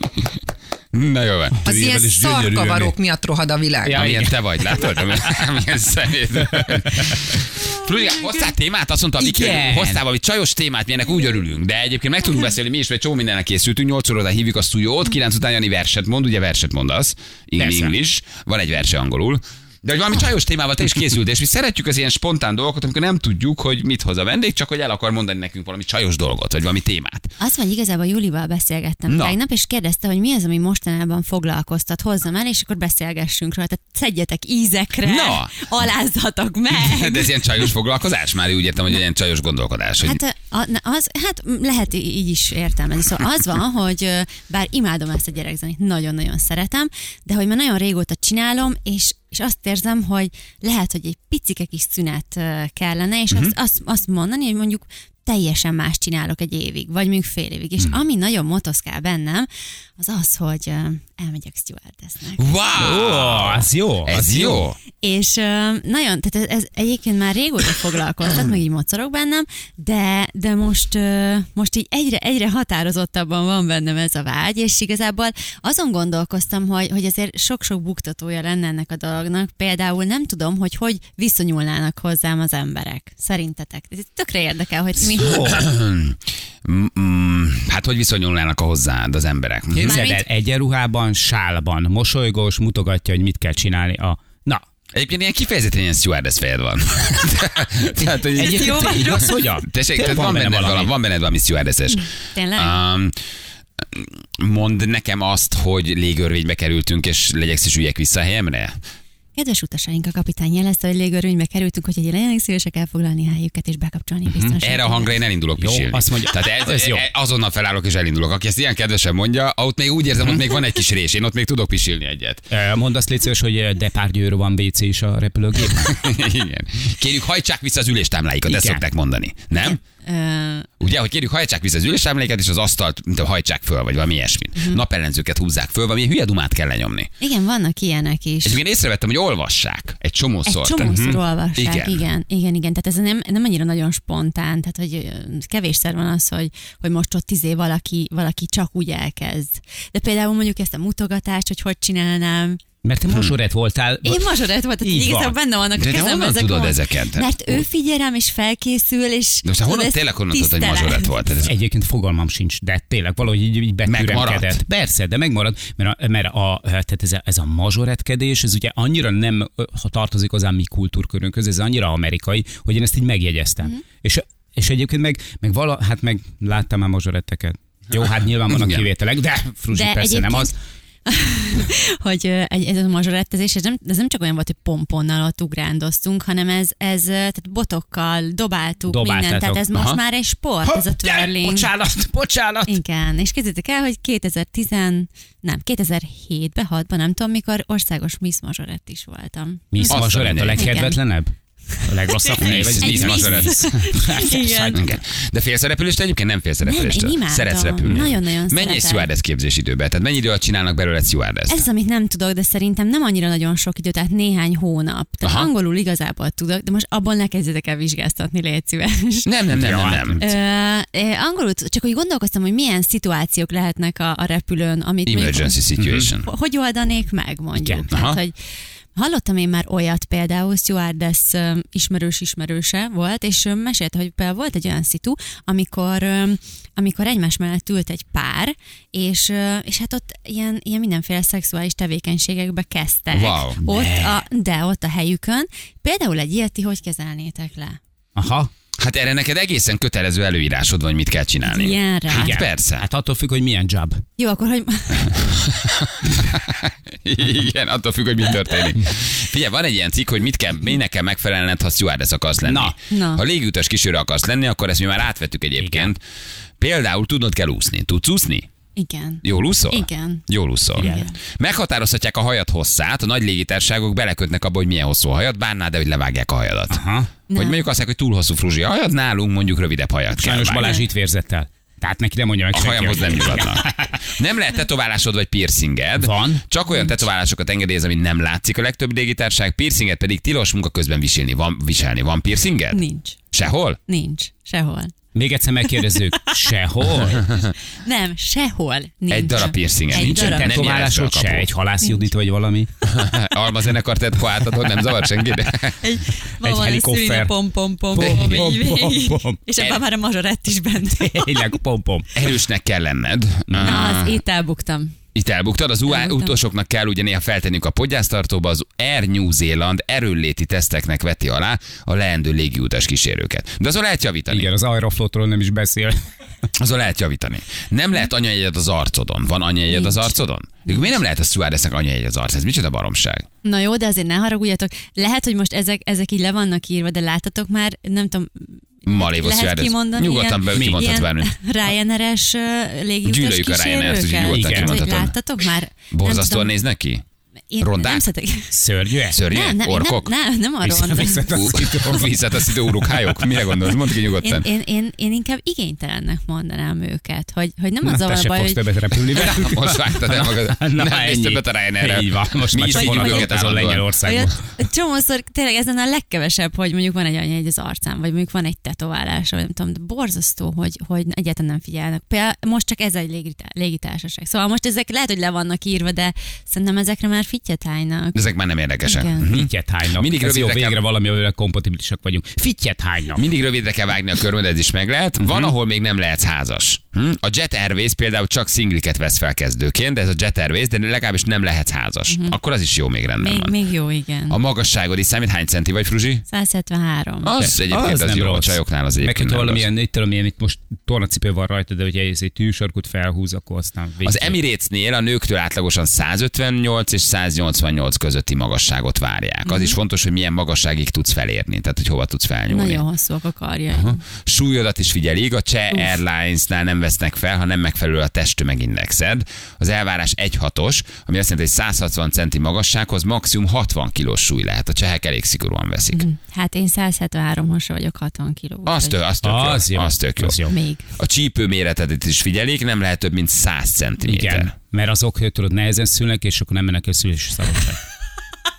Na jó van. Az ilyen Tüdőjével is gyönyörű szarkavarok miatt rohad a világ. Ja, amilyen te vagy, látod? Amilyen szemét. Fruzsi, hoztál témát? Azt mondta, Viki, Igen. hogy hoztál valami csajos témát, mi ennek úgy örülünk. De egyébként meg tudunk beszélni, mi is, mert csomó mindenre készültünk. 8 óra után hívjuk a szújót, 9 után Jani verset mond, ugye verset mondasz. Persze. English, van egy verse angolul. De hogy valami csajos témával te is készült, és mi szeretjük az ilyen spontán dolgokat, amikor nem tudjuk, hogy mit hoz a vendég, csak hogy el akar mondani nekünk valami csajos dolgot, vagy valami témát. Az van, igazából Julival beszélgettem Na. Na. tegnap, és kérdezte, hogy mi az, ami mostanában foglalkoztat, hozzam el, és akkor beszélgessünk róla. Tehát szedjetek ízekre, Na. alázzatok meg. De ez ilyen csajos foglalkozás? Már úgy értem, hogy ilyen csajos gondolkodás. Hogy... Hát, ö, a, na, az, hát m, lehet í- így is értelmezni. Szóval az van, hogy ö, bár imádom ezt a gyerekzenét, nagyon-nagyon szeretem, de hogy már nagyon régóta csinálom, és és azt érzem, hogy lehet, hogy egy picike kis szünet ö, kellene, és uh-huh. azt, azt, azt mondani, hogy mondjuk teljesen más csinálok egy évig, vagy mondjuk fél évig. És ami nagyon motoszkál bennem, az az, hogy ö, elmegyek stewardessnek. Wow! ó, az jó. Ez, az jó. És ö, nagyon, tehát ez, ez egyébként már régóta foglalkoztat, meg így mocorog bennem, de, de most, ö, most így egyre, egyre határozottabban van bennem ez a vágy, és igazából azon gondolkoztam, hogy, hogy azért sok-sok buktatója lenne ennek a dolognak, például nem tudom, hogy hogy viszonyulnának hozzám az emberek, szerintetek. Ez tökre érdekel, hogy mi... Mm, mm, hát hogy viszonyulnának a hozzád az emberek? Képzeld el, Mármint- egyenruhában, sálban, mosolygós, mutogatja, hogy mit kell csinálni. A... Na, Egyébként ilyen kifejezetten ilyen stewardess fejed van. Tehát, hogy egyébként jó vagy igaz, hogy a? Tessék, Tényleg tehát van, benned valami. valami, van benned valami stewardesses. Tényleg? Um, mondd nekem azt, hogy légörvénybe kerültünk, és legyek szíves üljek vissza a helyemre? Kedves utasaink, a kapitány jelezte, hogy légörvénybe kerültünk, hogy egy legyenek szívesek elfoglalni a helyüket és bekapcsolni a biztonságot. Mhm. Erre a hangra én elindulok Jó, pisilni. azt mondja- Tehát ez, e- ez jó. azonnal felállok és elindulok. Aki ezt ilyen kedvesen mondja, ah, ott még úgy érzem, ott még van egy kis rés, én ott még tudok pisilni egyet. Ö, Mondd azt légy szíves, hogy Depárgyőről van WC is a repülőgép. Igen. Kérjük, hajtsák vissza az üléstámláikat, ezt Igen. szokták mondani. Nem? Ö, Ugye, hogy kérjük, hajtsák vissza az ülésemléket, és az asztalt mint a hajtsák föl, vagy valami ilyesmit. Mm-hmm. Napellenzőket húzzák föl, valami hülye dumát kell lenyomni. igen, vannak ilyenek is. És még én észrevettem, hogy olvassák egy Egy csomószor. csomószor Mhm. olvassák, Igen. igen. igen, igen, igen. Tehát ez nem, nem annyira nagyon spontán, tehát hogy ö, kevésszer van az, hogy, hogy most ott izé valaki, valaki csak úgy elkezd. De például mondjuk ezt a mutogatást, hogy hogy csinálnám. Mert Hm. te mosoret voltál. Én mazsoret volt, tehát Így így igazából van. benne vannak a De te kezemben honnan ezek tudod a- ezeket? Mert ő figyel rám és felkészül, és... De most te honnan, tudod, ezt tényleg honnan tudod, hogy tisztelem. mazsoret volt? Tehát Ez Egyébként fogalmam sincs, de tényleg valahogy így, így Megmaradt. betűremkedett. Persze, de megmarad, mert, a, mert a, tehát ez, a, ez a mazsoretkedés, ez ugye annyira nem, ö, ha tartozik hozzá mi kultúrkörünkhöz, ez annyira amerikai, hogy én ezt így megjegyeztem. Mhm. Mm. És, és egyébként meg, meg vala, hát meg láttam már mazsoretteket. Jó, hát nyilván vannak Igen. kivételek, de Fruzsi, De persze nem az. hogy ö, egy- ez a mazsorettezés, ez nem, ez nem csak olyan volt, hogy pomponnal ott ugrándoztunk, hanem ez, ez ö, tehát botokkal dobáltuk Dobáltátok. mindent, tehát ez most Aha. már egy sport, ez a Hopp, gyere, twirling. Bocsánat, bocsánat. Igen, és képzeljétek el, hogy 2010, nem, 2007-ben, 6-ban, nem tudom mikor, országos Miss Mazsorett is voltam. Miss Azt a Mazsorett a mindenit. legkedvetlenebb? A legrosszabb név, vagy Miss- ez Miss Miss Mazsorett. Igen. Igen. De félsz a repülést egyébként? Nem félsz a Nem, repülést. én imádom. Szeretsz repülni. Nagyon-nagyon Mennyi egy szeretem. stewardess képzés időben? Tehát mennyi idő alatt csinálnak belőle stewardess? Ez az, amit nem tudok, de szerintem nem annyira nagyon sok idő, tehát néhány hónap. Tehát Aha. angolul igazából tudok, de most abban ne kezdjetek el vizsgáztatni, légy szíves. Nem, nem, nem, nem, nem. Ö, ö, angolul, t- csak úgy gondolkoztam, hogy milyen szituációk lehetnek a, a repülőn, amit mondjuk- Emergency situation. Ho- hogy oldanék meg, mondjuk. Igen, Igen, aha. Tehát, hogy Hallottam én már olyat például, stewardess öm, ismerős ismerőse volt, és öm, mesélte, hogy például volt egy olyan szitu, amikor, öm, amikor egymás mellett ült egy pár, és, ö, és hát ott ilyen, ilyen mindenféle szexuális tevékenységekbe kezdtek. Wow, ott a, de ott a helyükön. Például egy ilyet ti hogy kezelnétek le? Aha. Hát erre neked egészen kötelező előírásod van, hogy mit kell csinálni. Ilyenre. Hát Igen. persze. Hát attól függ, hogy milyen job. Jó, akkor hogy... Igen, attól függ, hogy mi történik. Figyelj, van egy ilyen cikk, hogy mit kell, minek kell megfelelned, ha stewardess akarsz lenni. Na. Na. Ha légiutas kísérő akarsz lenni, akkor ezt mi már átvettük egyébként. Például tudnod kell úszni. Tudsz úszni? Igen. Jól úszol? Igen. Jól úszol. Igen. Meghatározhatják a hajad hosszát, a nagy légitárságok belekötnek abba, hogy milyen hosszú a hajad, bánná, de hogy levágják a hajadat. Aha. Hogy mondjuk azt mondják, hogy túl hosszú fruzsi a hajad, nálunk mondjuk rövidebb hajat kell Sajnos vágni. Balázs itt vérzett el. Tehát neki nem mondja meg A senki, hajamhoz hogy- nem nyugodnak. Nem lehet tetoválásod vagy piercinged. Van. Csak olyan tetoválásokat engedélyez, ami nem látszik a legtöbb légitárság. Piercinget pedig tilos munka közben viselni. Van, viselni. Van piercinged? Nincs. Sehol? Nincs. Sehol. Még egyszer megkérdezzük, sehol? Nem, sehol nincs. Egy darab piercinged Egy nincsen. darab. Nem Tetoválásod jelez fel a se, kapu. egy halász Judit vagy valami. Almazenekar tetkó átadod, nem zavar senkit. egy, ma van Egy a helikopter. szülina, Pom, pom, pom, pom, Pom, pom, pom, így pom, végig. pom. És abban már a mazsorett is benne. Tényleg, pom-pom. Erősnek kell lenned. Na, az itt elbuktam. Itt elbuktad, az UA Elbuktam. utolsóknak kell ugye néha feltenniük a podgyásztartóba, az Air New Zealand erőlléti teszteknek veti alá a leendő légiutas kísérőket. De azon lehet javítani. Igen, az Aeroflotról nem is beszél. Azon lehet javítani. Nem lehet anyajegyed az arcodon. Van anyajegyed Nincs. az arcodon? Nincs. Miért nem lehet a stewardessnek anyajegyed az arcodon? Ez micsoda baromság? Na jó, de azért ne haragudjatok. Lehet, hogy most ezek, ezek így le vannak írva, de láttatok már, nem tudom, Ma lévő Lehet stewardess. kimondani Nyugodtan ilyen- be, Mi? kimondhatsz ilyen bármit. Ryanair-es ö, légiutas Gyűlöljük a Ryanair-t, úgyhogy kísérőket. nyugodtan Tehát, hogy kimondhatod. Láttatok már? Nem Borzasztóan tudom, néz neki? én rondák? Nem, szeretek- Szörnyű ez? Szörnyű? nem, nem, Orkok? nem, nem, nem arról. Viszont- viszont a szitó. Visszataszító urukályok? Mire gondolsz? Mondd ki Én, nyugodtan. én, én, én, inkább igénytelennek mondanám őket, hogy, hogy nem az Na, te zavar se baj, fogsz hogy többet repülni Na, velük. most vágtad el magad. Na, Nem ennyi. mész többet a Ryanair-re. Így van, most Mi már is csak fogjuk forradalom őket azon állandóan. Lengyelországban. Olyat, csomószor tényleg ezen a legkevesebb, hogy mondjuk van egy anya egy az arcán, vagy mondjuk van egy tetoválás, vagy nem tudom, de borzasztó, hogy, hogy egyáltalán nem figyelnek. Például most csak ez egy légitá- légitársaság. Szóval most ezek lehet, hogy le vannak írva, de szerintem ezekre már fittyetálnak. De Ezek már nem érdekesek. Igen. Fittyet Mindig hánynak. Mindig Ez jó, rövidre kell- végre valami, amivel kompatibilisek vagyunk. Fittyet hánynak. Mindig rövidre kell vágni a körmöd, ez is meg lehet. Van, ahol még nem lehetsz házas. Hm? A Jet Airways például csak szingliket vesz fel kezdőként, de ez a Jet Airways, de legalábbis nem lehetsz házas. Akkor az is jó, még rendben Még, van. még jó, igen. A Ah, magasságod is számít, hány centi vagy, Fruzsi? 173. Az egyébként az, nem jó, a rossz. csajoknál az Meg egyébként hogyha nem rossz. valamilyen, itt tudom, ilyen, itt most tornacipő van rajta, de hogyha ez egy tűsarkút felhúz, akkor aztán végig. Az Emiratesnél a nőktől átlagosan 158 és 188 közötti magasságot várják. Az is fontos, hogy milyen magasságig tudsz felérni, tehát hogy hova tudsz felnyúlni. Nagyon hosszúak a karjai. Súlyodat is figyelik, a Cseh Airlines-nál nem vesznek fel, ha nem megfelelő a testtömegindexed. Az elvárás 1,6-os, ami azt jelenti, hogy 160 centi magassághoz maximum 60 kilós súly lehet. A csehek elég szigorúan veszik. Hát én 173 hasa vagyok, 60 kiló. Az, tök, az, tök Az jó. jó. az tök jó. Az jó. Még. A csípő méretedet is figyelik, nem lehet több, mint 100 centiméter. Igen, mert azok, hogy tudod, nehezen szülnek, és akkor nem mennek el szülési szabadság.